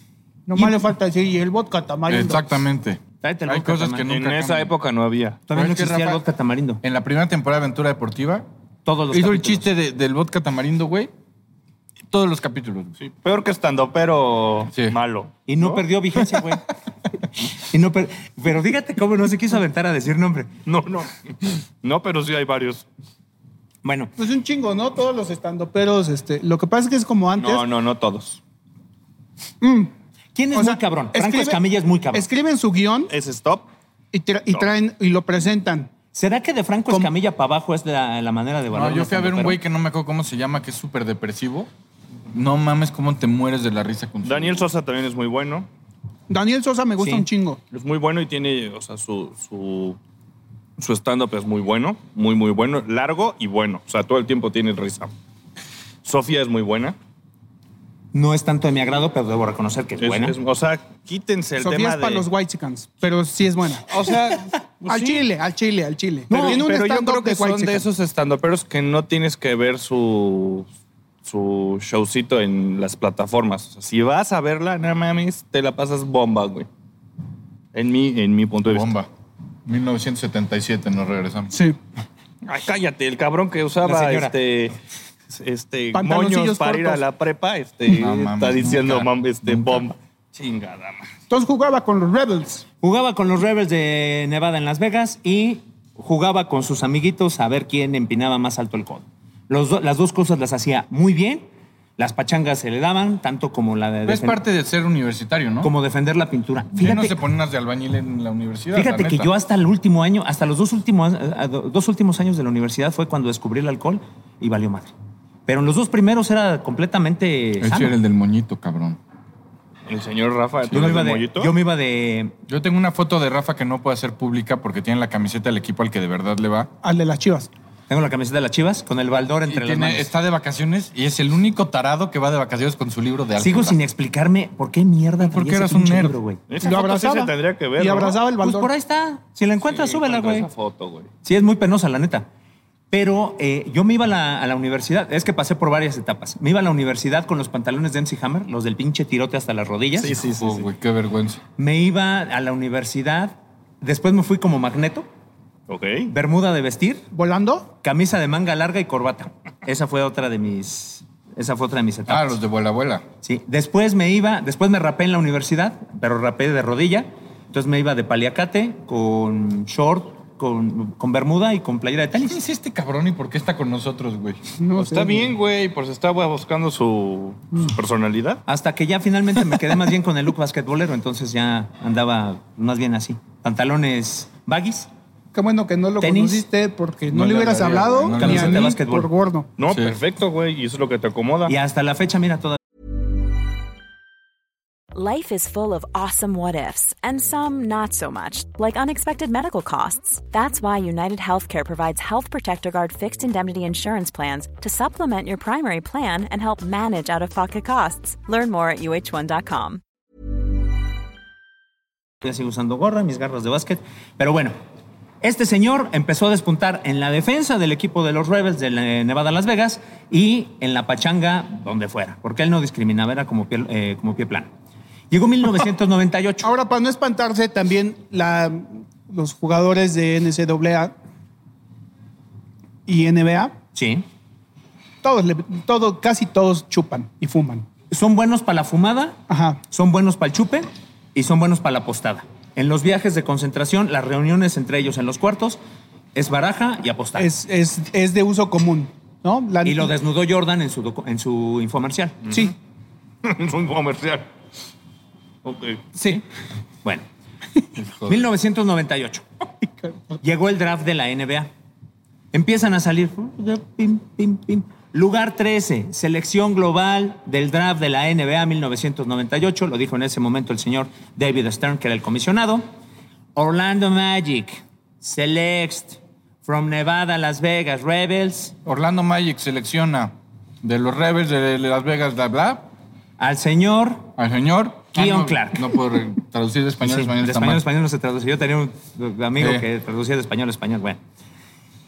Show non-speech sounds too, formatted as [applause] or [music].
Nomás le falta decir, y el vodka tamarindo. Exactamente. Tráete el Hay vodka cosas que tamarindo. nunca En esa cambian. época no había. Todavía no Es que, existía el Rafa, vodka tamarindo. En la primera temporada de Aventura Deportiva, Todos los hizo el capítulos. chiste de- del vodka tamarindo, güey. Todos los capítulos. Sí, peor que estando, pero Sí. malo. Y no, perdió vigencia, güey. y no per- Pero dígate cómo no se quiso aventar a decir nombre. No, no. [laughs] No, pero sí hay varios. Bueno, Pues un chingo, ¿no? Todos los estandoperos, este, lo que pasa es que es como antes. mm, No, no, no todos. ¿quién es O sea, muy cabrón? Franco escribe- Escamilla es muy cabrón. Escriben su guión Es stop. y, tra- y traen y lo presentan. ¿Será que de Franco ¿Cómo? Escamilla para abajo es la, la manera de No, valorar? yo un fui a ver un estandopero? güey que no me acuerdo cómo se llama, que es súper depresivo. No mames, cómo te mueres de la risa con su- Daniel Sosa también es muy bueno. Daniel Sosa me gusta Sí. un chingo. Es muy bueno y tiene, o sea, su, su, su stand-up es muy bueno, muy, muy bueno, largo y bueno. O sea, todo el tiempo tiene risa. Sofía es muy buena. No es tanto de mi agrado, pero debo reconocer que es, Es- buena. es- o sea, quítense el Sofía tema es para de... Oh, pues los Whitexicans, pero sí es buena. O [laughs] sea, al sí. chile, al chile, al chile. Pero, Tiene un pero yo stand-up creo que de son de Whitexican. esos estandoperos que no tienes que ver su, su showcito en las plataformas. O sea, si vas a verla, no mames, te la pasas bomba, güey. En mi, en mi punto de vista. Bomba. 1977 nos regresamos. Sí. Ay, cállate, el cabrón que La usaba señora. este este Pantaloncillos moños para ir cortos. a la prepa, este No mames, está diciendo nunca, mames, este nunca. bomba. Chingada madre. Entonces jugaba con los Rebels. Jugaba con los Rebels de Nevada en Las Vegas y jugaba con sus amiguitos a ver quién empinaba más alto el codo. Los do- las dos cosas las hacía muy bien. Las pachangas se le daban, tanto como la de Es defen- parte de ser universitario, ¿no? como defender la pintura. ¿Por qué no Fíjate, se ponen las de albañil en la universidad? Fíjate la que neta? yo hasta el último año, hasta los dos últimos, eh, eh, dos últimos años de la universidad fue cuando descubrí el alcohol y valió madre. Pero en los dos primeros era completamente Ese sano. era el del moñito, cabrón. El señor Rafa, ¿tú Yo me, eres iba el de, mollito? yo me iba de- Yo tengo una foto de Rafa que no puede hacer pública porque tiene la camiseta del equipo al que de verdad le va. Al de las chivas. Tengo la camiseta de las chivas con el baldor Y entre las tiene- manos. está de vacaciones y es el único tarado que va de vacaciones con su libro de alcohol. Sigo sin explicarme por qué mierda Porque traía ese eras un pinche nerd. libro, güey. Esa lo foto abrazaba. sí se tendría que ver. y ¿no? abrazaba el Pues baldor. por ahí está. Si la encuentras, Sí, súbela, encuentra güey. Esa foto, güey. Sí, es muy penosa, la neta. Pero eh, yo me iba a la, a la universidad. Es que pasé por varias etapas. Me iba a la universidad con los pantalones de MC Hammer, los del pinche tirote hasta las rodillas. Sí, sí, sí. Oh, sí. güey, qué vergüenza. Me iba a la universidad, después me fui como magneto, Ok. bermuda de vestir, ¿Volando? camisa de manga larga y corbata. Esa fue otra de mis esa fue otra de mis Ah, etapas. los de Vuela Abuela. Sí, después me iba, después me rapé en la universidad, pero rapé de rodilla. Entonces me iba de paliacate con short, con, con bermuda y con playera de ¿Quién tenis. es este cabrón y por qué está con nosotros, güey? No Pues sé, está güey. bien, güey, pues está güey, buscando su, su personalidad. Hasta que ya finalmente me quedé más bien con el look basquetbolero, entonces ya andaba más bien así. Pantalones baggies, Qué bueno que no lo Tenis. conociste porque no, No le le hubieras hablaría, hablado güey, no le ni a hablaría. mí Básquetbol. por gordo. No, Sí. perfecto, güey, y eso es lo que te acomoda. y hasta la fecha, mira, toda Life is full of awesome what ifs, and some not so much, like unexpected medical costs. That's why United Healthcare provides Health Protector Guard fixed indemnity insurance plans to supplement your primary plan and help manage out of pocket costs. Learn more at uh1.com. Yo sigo usando gorra, mis garras de básquet. Pero bueno, este señor empezó a despuntar en la defensa del equipo de los Rebels de la- eh, Nevada Las Vegas y en la pachanga donde fuera, porque él no discriminaba, era como pie, eh, como pie plano. Llegó 1998. [laughs] Ahora, para no espantarse, también la- los jugadores de NCAA y NBA, Sí. todos, le- todo, casi todos chupan y fuman. Son buenos para la fumada, Ajá. son buenos para el chupe y son buenos para la postada. En los viajes de concentración, las reuniones entre ellos en los cuartos, es baraja y apostar. Es, es- es de uso común, ¿no? La- Y lo desnudó Jordan en su, docu- en su infomercial. Sí, [laughs] es un comercial. Ok. sí. [laughs] Bueno, 1998. Llegó el draft de la NBA. Empiezan a salir. pim, pim, pim. Lugar 13, selección global del draft de la NBA 1998. Lo dijo en ese momento el señor David Stern, que era el comisionado. Orlando Magic, Select, From Nevada, Las Vegas, Rebels. Orlando Magic selecciona de los Rebels de Las Vegas, bla, bla, Al señor. al señor. Ah, Keon no, Clark. No puedo re- traducir de español a Sí, español. de está español a mal. español no se traduce. Yo tenía un amigo Sí. que traducía de español a español. Bueno.